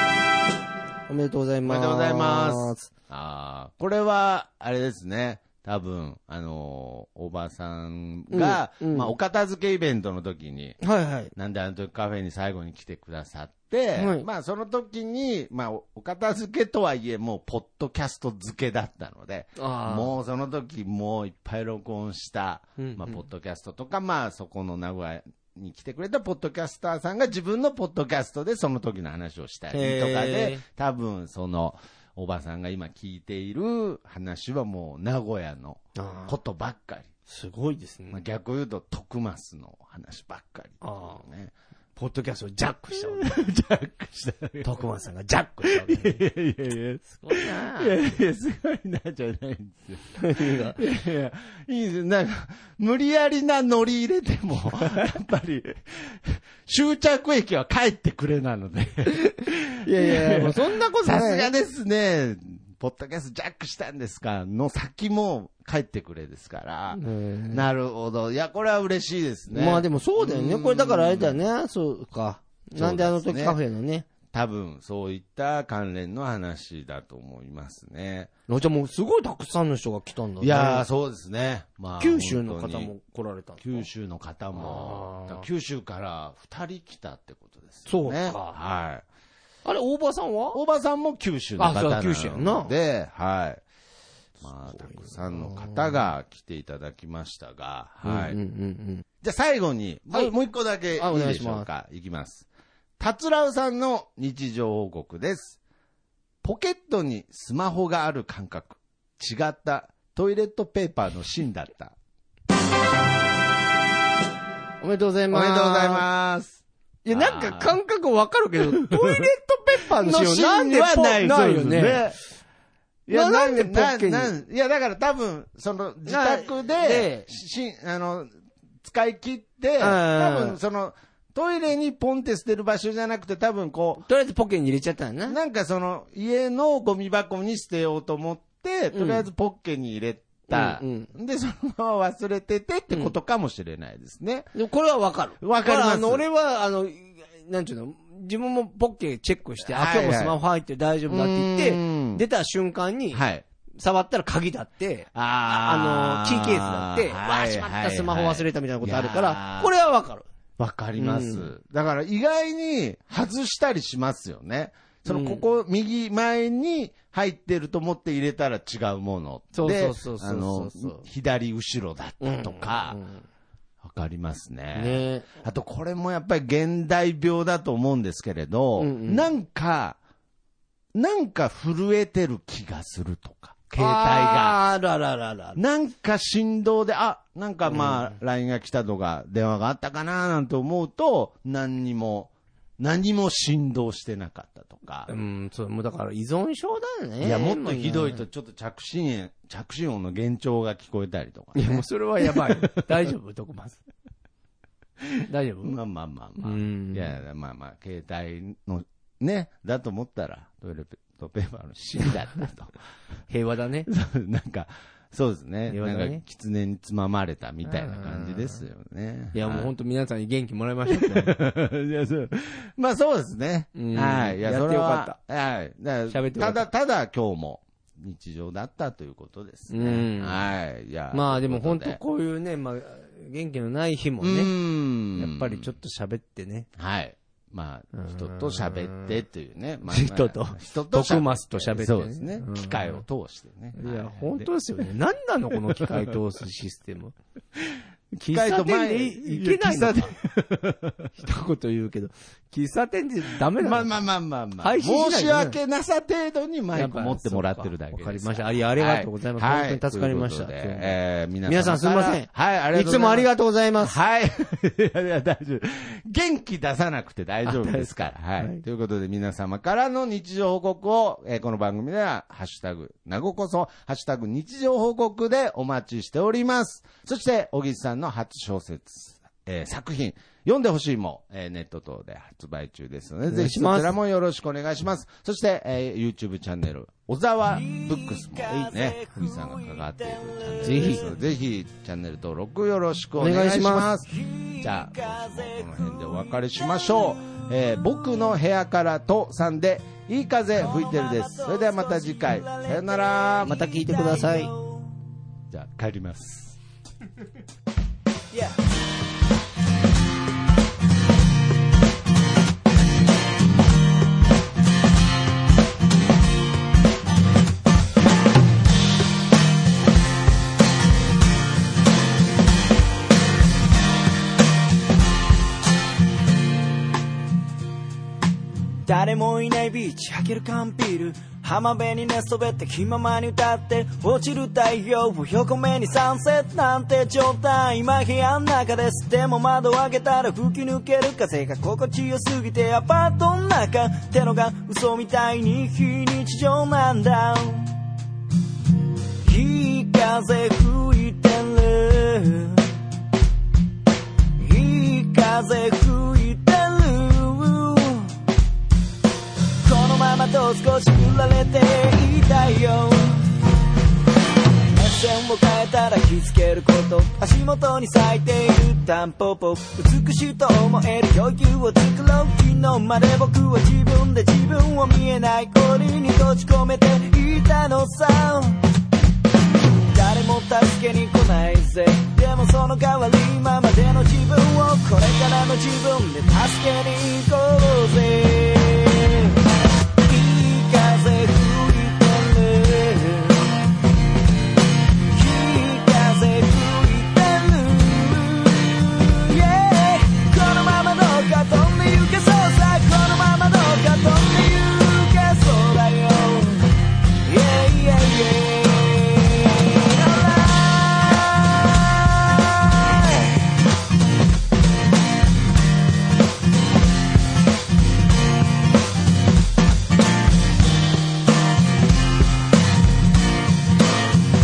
おめでとうございおます。めでとうございます。。ああ、これは、あれですね。多分、あのーおばさんが、うんうんまあ、お片付けイベントの時に、はいはい。なんであの時カフェに最後に来てくださって、はいまあその時に、まあおお片付けとはいえもうポッドキャスト付けだったので、あーもうその時もういっぱい録音した、うんうんまあポッドキャストとか、まあそこの名古屋に来てくれたポッドキャスターさんが自分のポッドキャストでその時の話をしたりとかへでー、多分その、おばさんが今聞いている話はもう名古屋のあーことばっかり。すごいですね。まあ、逆を言うと、徳スの話ばっかり、ああね。ポッドキャストをジャックしたわけ。 ジャックした徳間さんがジャックしたわけね。いやいやいや。すごいないやいや、すごいな、じゃないんですよ。いやいや、いいですよ。なんか、無理やりなノリ入れて も、やっぱり、終着駅は帰ってくれなので、いやいやいや、もうそんなことさない。すがですね、ポッドキャストジャックしたんですかの先も帰ってくれですから。うんなるほど。いや、これは嬉しいですね。まあでもそうだよね。うんこれだからあれだよね。そうか。なんであのそう時ですねカフェのね。多分、そういった関連の話だと思いますね。じゃあもうすごいたくさんの人が来たんだね。いやー、そうですね。まあ、九州の方本当にも来られたんですか九州の方もあー、だから九州から二人来たってことですよそうね。かはい。あれ、大場さんは大場さんも九州の方なあそう九州やんなので、はい。まあ、すたごいなくさんの方が来ていただきましたが、はい。うんうんうんじゃあ最後に、もう,、はいもう一個だけいあおい願いでししますょうか。いきます。たつらうさんの日常報告です。ポケットにスマホがある感覚。違ったトイレットペーパーの芯だった。おめでとうございおまめす。でとうございます。いや、なんか感覚わかる けど、トイレットペッパーのの使用なん芯ではポないないよそうですね。いや、ななんんでで、ポッなケになんいや、だから多分、その、自宅なでで、し、あの、使い切って、ん多分、その、トイレにポンって捨てる場所じゃなくて、多分ことりあえずポケに入れちゃったんだう、な。なんかその、家のゴミ箱に捨てようと思って、とりあえずポッケに入れた。うんで、そのまま忘れててってことかもしれないですね。でもこれはわかる。わかりますあの、俺は、あの、なんちゅうの、自分もポッケチェックして、あ、は今いはい日もスマホ入って大丈夫だって言って、うん出た瞬間に、はい。触ったら鍵だって、ああの、キーケースだって、わあ、しまった、スマホ忘れた。たみたいなことあるかいやらー、これはわかる。わかります、うんだから意外に外したりしますよね。その、ここ、右前に入ってると思って入れたら違うもの。そうでそうそうそうそうそうあの左後ろだったとか、わ、うんうんかりますね。ねあと、これもやっぱり現代病だと思うんですけれど、うんうんなんか、なんか震えてる気がするとか、携帯が。。あーあらららら。なんか振動で、あ、なんかまあ、LINE が来たとか、電話があったかななんて思うと、何にも、何も振動してなかったとかう。ん、それもうだから依存症だよね。いや、もっとひどいもと、ちょっと着信音、着信音の幻聴が聞こえたりとかう。いや、もうそれはやばい。大丈夫、徳松。大丈夫まあまあまあまあ。うんいやいや、まあまあ、携帯の、ね、だと思ったら、トイレットペーパーの芯だったと。平和だね。 そうなんか、そうですね。平和なだんねか、狐につままれたみたいな感じですよね。いや、もうはい本当皆さんに元気もらいまし ょうって。いや、そう。 まあそうですね。うんはい。いや、やそってれよはかはい。だ喋ってよかっただ、ただ今日も日常だったということですね。うんはい。いや。まあでも本と当いうここういうね、まあ、元気のない日もとでうね、ん。やっぱりちょっとと。喋ってね。はい。まあ、人と喋ってというね。まあ、人とまあ人と徳マスと喋ってね。そうですねう。ん機械を。通してね。いやは、本当ですよね。何なのこの機械通すシステ ム。喫械茶と店前でいけないのか一言言うけど、喫茶店でダメなのまあまあまあまあまあ。配信しない申とねし訳なさ程度にマやイっクぱ持ってもらってるだけです。わかりました。あいやありがとうございます。は本当に助かりました。という今こと日でもえー皆皆さんすいませんからはい、ありがいとうございます。つもありがとうございます。はい。いやいや、大丈夫。元気出さなくて大丈夫ですから。はい、はいということで、皆様からの日常報告を、えーこの番組では、ハッシュタグ、なごこそ、ハッシュタグ日常報告でお待ちしております。そして、小木さんの初小説、えー作品、読んでほしいも、えーネット等で発売中ですので、お願ぜいひしそますちらもよろしくお願いします。そして、えー YouTube チャンネル、小沢ブックスも、ね、小木さんが関わっているチャンネルですのでぜひぜひチャンネル登録よろしくお願いします。じゃあ、今週もこの辺でお別れしましょう。えー僕の部屋からとさんで、いい風吹いてるです。それではまた次回、さよなら。また聞いてください。じゃあ、帰ります。誰もいないビーチ開ける缶ビール浜辺に寝そべって気ままに歌って落ちる太陽を横目にサンセットなんて状態今部屋の中ですでも窓を開けたら吹き抜ける風が心地よすぎてアパートの中ってのが嘘みたいに非日常なんだいい風吹いてるいい風吹いてるこのままと少し振られていたいよ目線を変えたら気づけること足元に咲いているタンポポ美しいと思える余裕を作ろう昨日まで僕は自分で自分を見えない氷に閉じ込めていたのさ誰も助けに来ないぜでもその代わり今までの自分をこれからの自分で助けに行こうぜ